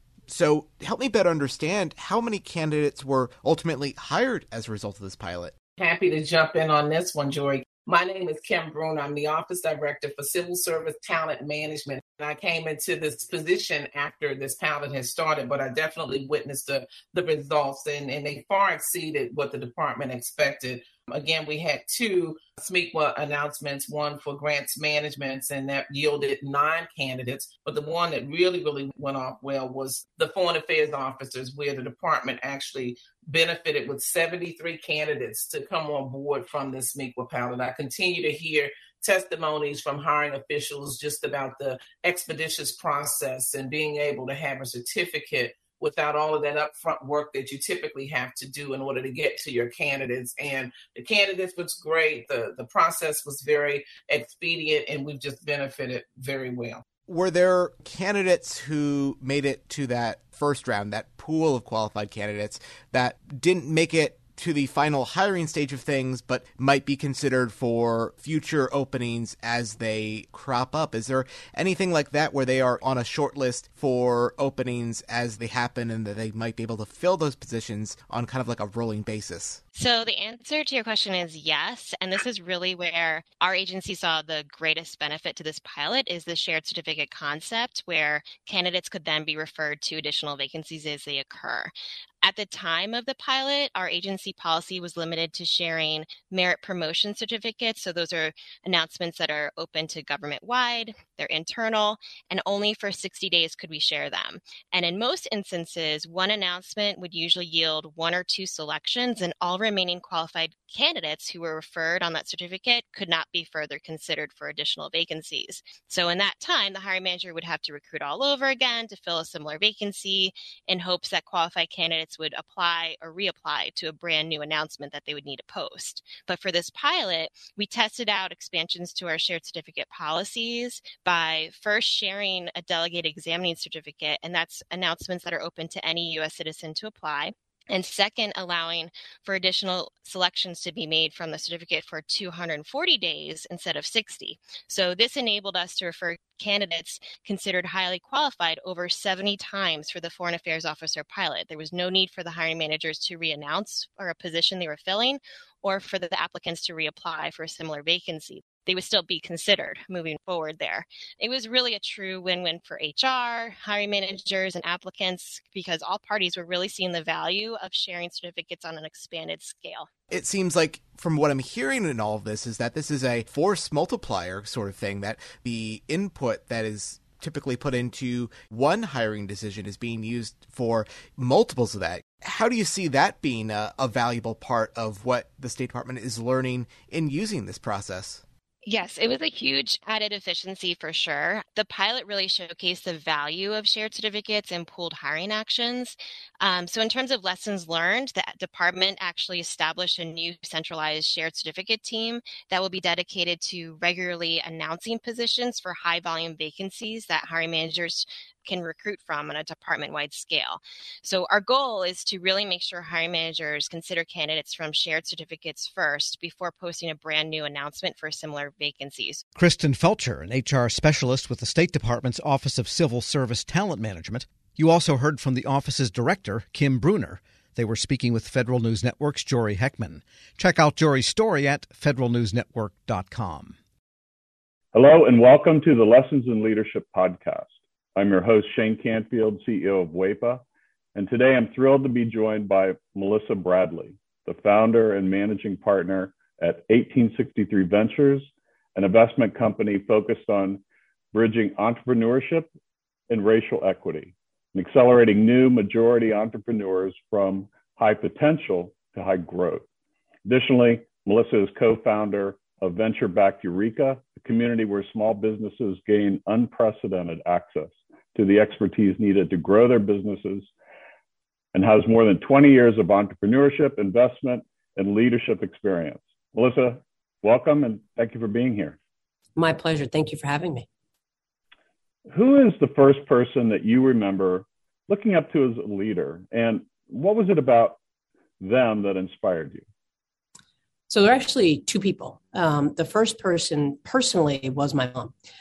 So, help me better understand how many candidates were ultimately hired as a result of this pilot. Happy to jump in on this one, Jory. My name is Kim Bruner. I'm the Office Director for Civil Service Talent Management. I came into this position after this pilot has started, but I definitely witnessed the, the results and, and they far exceeded what the department expected. Again, we had two SMEQA announcements, one for grants management, and that yielded nine candidates. But the one that really, really went off well was the foreign affairs officers, where the department actually benefited with 73 candidates to come on board from this SMEQA pilot. I continue to hear testimonies from hiring officials just about the expeditious process and being able to have a certificate without all of that upfront work that you typically have to do in order to get to your candidates. And the candidates was great. The the process was very expedient and we've just benefited very well. Were there candidates who made it to that first round, that pool of qualified candidates that didn't make it to the final hiring stage of things, but might be considered for future openings as they crop up. Is there anything like that where they are on a short list for openings as they happen and that they might be able to fill those positions on kind of like a rolling basis? So the answer to your question is yes. And this is really where our agency saw the greatest benefit to this pilot is the shared certificate concept where candidates could then be referred to additional vacancies as they occur. At the time of the pilot, our agency policy was limited to sharing merit promotion certificates. So those are announcements that are open to government wide, they're internal, and only for 60 days could we share them. And in most instances, one announcement would usually yield one or two selections, and all remaining qualified candidates who were referred on that certificate could not be further considered for additional vacancies. So in that time, the hiring manager would have to recruit all over again to fill a similar vacancy in hopes that qualified candidates would apply or reapply to a brand new announcement that they would need to post. But for this pilot, we tested out expansions to our shared certificate policies by first sharing a delegated examining certificate, and that's announcements that are open to any U.S. citizen to apply and second, allowing for additional selections to be made from the certificate for 240 days instead of 60. So this enabled us to refer candidates considered highly qualified over 70 times for the Foreign Affairs Officer pilot. There was no need for the hiring managers to reannounce for a position they were filling or for the applicants to reapply for a similar vacancy they would still be considered moving forward there. It was really a true win win for HR, hiring managers, and applicants because all parties were really seeing the value of sharing certificates on an expanded scale. It seems like, from what I'm hearing in all of this, is that this is a force multiplier sort of thing, that the input that is typically put into one hiring decision is being used for multiples of that. How do you see that being a, a, valuable part of what the State Department is learning in using this process? Yes, it was a huge added efficiency for sure. The pilot really showcased the value of shared certificates and pooled hiring actions. Um, so, in terms of lessons learned, the department actually established a new centralized shared certificate team that will be dedicated to regularly announcing positions for high volume vacancies that hiring managers can recruit from on a department wide scale. So, our goal is to really make sure hiring managers consider candidates from shared certificates first before posting a brand new announcement for similar vacancies. Kristen Felcher, an HR specialist with the State Department's Office of Civil Service Talent Management. You also heard from the office's director, Kim Bruner. They were speaking with Federal News Network's Jory Heckman. Check out Jory's story at federalnewsnetwork.com. Hello, and welcome to the Lessons in Leadership podcast. I'm your host, Shane Canfield, CEO of WEPA, and today I'm thrilled to be joined by Melissa Bradley, the founder and managing partner at 1863 Ventures, an investment company focused on bridging entrepreneurship and racial equity and accelerating new majority entrepreneurs from high potential to high growth. Additionally, Melissa is co founder of Venture Backed Ureeka, a community where small businesses gain unprecedented access to the expertise needed to grow their businesses and has more than 20 years of entrepreneurship, investment, and leadership experience. Melissa, welcome and thank you for being here. My pleasure. Thank you for having me. Who is the first person that you remember looking up to as a leader, and what was it about them that inspired you? So there are actually two people. Um, the first person personally was my mom.